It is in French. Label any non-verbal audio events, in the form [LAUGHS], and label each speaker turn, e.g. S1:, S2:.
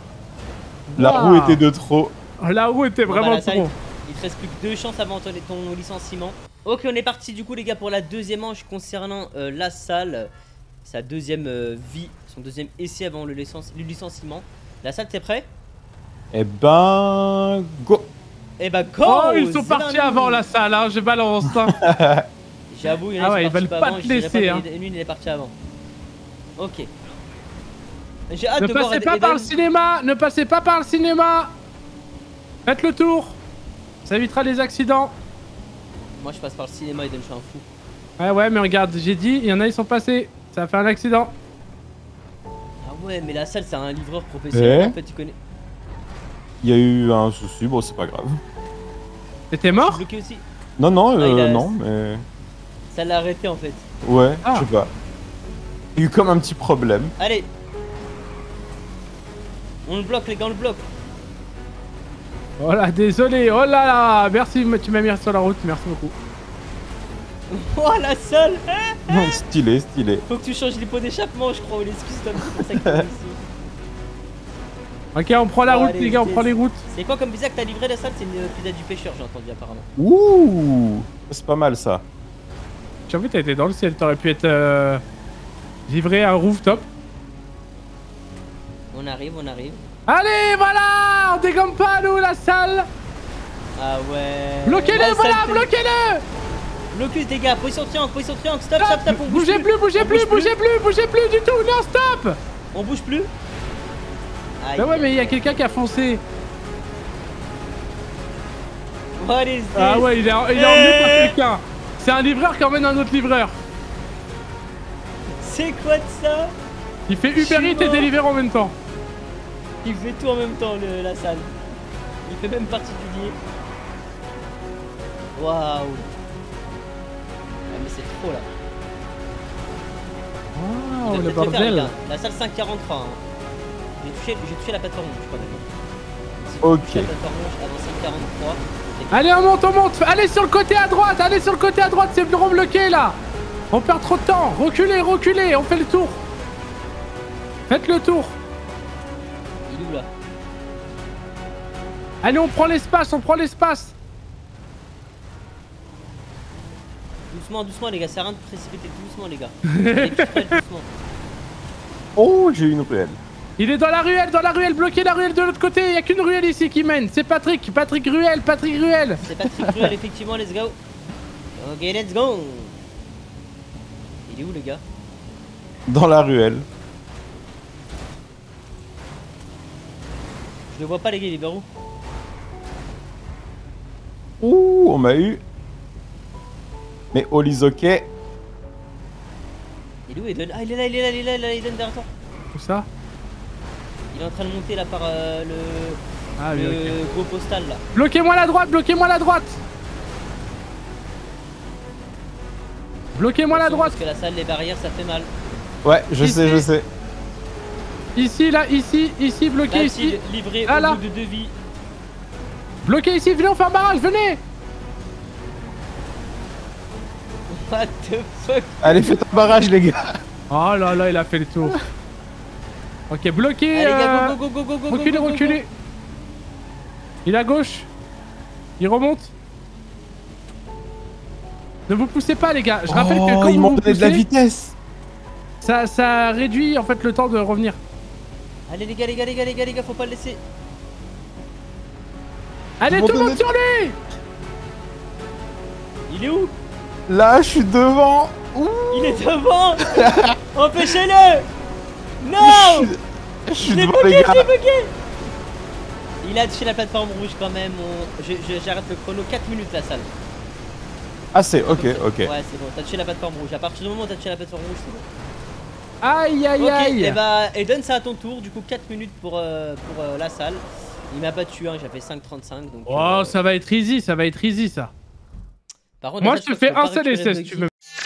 S1: La roue était de trop.
S2: la roue était
S3: Bon, bah,
S2: vraiment
S3: la salle,
S2: trop.
S3: Il te reste plus que deux chances avant ton, ton licenciement. Ok, on est parti du coup, les gars, pour la deuxième manche concernant euh, la salle. Sa deuxième euh, vie, son deuxième essai avant le, licence- le licenciement. La salle, t'es prêt?
S1: Eh ben, go.
S3: Eh bah, go
S2: Oh, ils sont partis
S3: parti.
S2: avant la salle, hein, je balance. hein.
S3: J'avoue, il y en
S2: Ah
S3: a
S2: ouais,
S3: qui
S2: ils veulent pas
S3: avant,
S2: te laisser, hein.
S3: Lui, il est parti avant. Ok. J'ai hâte
S2: ne
S3: de voir
S2: passez
S3: Eden-
S2: pas par le cinéma, ne passez pas par le cinéma. Faites le tour. Ça évitera les accidents.
S3: Moi, je passe par le cinéma, Eden, je suis un fou.
S2: Ouais, ouais, mais regarde, j'ai dit, il y en a, ils sont passés. Ça a fait un accident.
S3: Ah ouais, mais la salle, c'est un livreur professionnel.
S1: Eh
S3: En fait, tu connais.
S1: Il y a eu un souci, bon, c'est pas grave.
S2: T'étais mort
S3: suis bloqué aussi.
S1: Non, non,
S3: Ah,
S1: euh,
S3: a-
S1: non, mais.
S3: Ça l'a arrêté en fait.
S1: Ouais,
S2: Ah.
S1: je sais pas. Il y a eu comme un petit problème.
S3: Allez. On le bloque, les gars, on le bloque.
S2: Oh là, désolé. Oh là là. Merci, tu m'as mis sur la route. Merci beaucoup. [LAUGHS]
S3: Oh la salle [LAUGHS]
S1: stylé, stylé.
S3: Faut que tu changes les pots d'échappement, je crois, ou les custom. C'est pour ça que t'es ici. [LAUGHS]
S2: Ok, on prend la route,
S3: allez,
S2: les gars, on prend les routes.
S3: C'est quoi comme pizza que t'as livré la salle? C'est une pizza du pêcheur, j'ai entendu apparemment.
S1: Ouh C'est pas mal ça.
S2: J'avoue, t'as été dans le ciel. T'aurais pu être euh, livré à un rooftop.
S3: On arrive, on arrive.
S2: Allez, voilà On dégomme pas, nous, la salle
S3: Ah ouais.
S2: Bloquez-le, voilà, bloquez-le
S3: Blocus, les gars, position triangle, position triangle, stop, stop, stop, on bouge
S2: Bougez plus, bougez plus,
S3: bouge
S2: bougez plus, bougez plus du tout Non, stop
S3: On bouge plus Aïe,
S2: Bah ouais, mais il y a quelqu'un qui a foncé.
S3: What is this?
S2: Ah ouais, il est, il est emmené par quelqu'un. C'est un livreur qui emmène un autre livreur.
S3: C'est quoi de ça?
S2: Il fait Uber Eats et. Deliveroo en même temps.
S3: Il fait tout en même temps, le- la salle. Il fait même particulier. Waouh mais c'est trop là.
S2: Oh, le
S3: faire,
S2: bordel.
S3: La salle 543. hein. J'ai touché, la plateforme rouge, je crois d'accord.
S1: Ok.
S3: touches La plateforme rouge avant 543. c'est-
S2: Allez, on monte, on monte. Allez sur le côté à droite, allez sur le côté à droite, c'est bureau bloqué là. On perd trop de temps. Reculez, reculez, on fait le tour. Faites le tour.
S3: Il est où là?
S2: Allez, on prend l'espace, on prend l'espace.
S3: Doucement, doucement les gars, c'est rien de précipiter. Doucement les gars. [LAUGHS] Doucement.
S1: Oh, j'ai eu une ruelle.
S2: Il est dans la ruelle, dans la ruelle, bloquez la ruelle de l'autre côté. Il y a qu'une ruelle ici qui mène. C'est Patrick, Patrick Ruelle, Patrick Ruelle.
S3: C'est Patrick Ruel, [LAUGHS] effectivement, let's go. Ok, let's go. Il est où le gars?
S1: Dans la ruelle.
S3: Je le vois pas les gars, il est vers où?
S1: Ouh, on m'a eu. Mais Olizoke,
S3: Il est où Eden Ah il est là, il est là, il est là, il est là, Eden derrière toi.
S2: Où ça
S3: Il est en train de monter là par euh, le,
S2: Ah
S3: le gros postal là.
S2: Bloquez-moi la droite, bloquez-moi la droite. Bloquez-moi la droite.
S3: Parce que la salle, les barrières, ça fait mal.
S1: Ouais, je
S2: Ici.
S1: sais, je sais.
S2: Ici, là, ici, ici, bloqué ici.
S3: livré
S2: Ah,
S3: au
S2: là.
S3: bout de deux vies.
S2: Bloqué ici, venez, on fait un barrage, venez.
S3: What the fuck?
S1: Allez, faites un barrage, les gars.
S2: Oh là là, il a fait le tour. Ok, bloqué.
S3: Allez,
S2: euh,
S3: gars, go, go, go, go, go,
S2: Reculez,
S3: go, go, go.
S2: reculez. Il est à gauche. Il remonte. Ne vous poussez pas, les gars. Je rappelle que
S1: oh,
S2: quand
S1: ils
S2: vous
S1: m'ont donné de la vitesse.
S2: ça, ça réduit en fait le temps de revenir.
S3: Allez les gars, les gars, les gars, les gars, les gars, faut pas le laisser.
S2: Allez, tout le monde sur lui
S3: Il est où?
S1: Là, je suis devant. Ouh,
S3: Il est devant [LAUGHS] Empêchez-le Non
S1: je suis devant,
S3: bloqué,
S1: les
S3: je l'ai
S1: gars.
S3: bloqué Il a touché la plateforme rouge quand même. on- J'arrête le chrono 4 minutes la salle.
S1: Ah, c'est ok, ok.
S3: Ouais, c'est bon, t'as touché la plateforme rouge. À partir du moment où t'as touché la plateforme rouge, c'est bon.
S2: Aïe, aïe,
S3: Ok,
S2: aïe
S3: et bah, Eden, c'est à ton tour. Du coup, 4 minutes pour, euh, pour euh, la salle. Il m'a battu, hein, j'avais 5.35. Donc,
S2: Oh,
S3: euh,
S2: ça va être easy, ça va être easy, ça.
S3: Par contre,
S2: Moi, je te fais un seul essai si tu veux.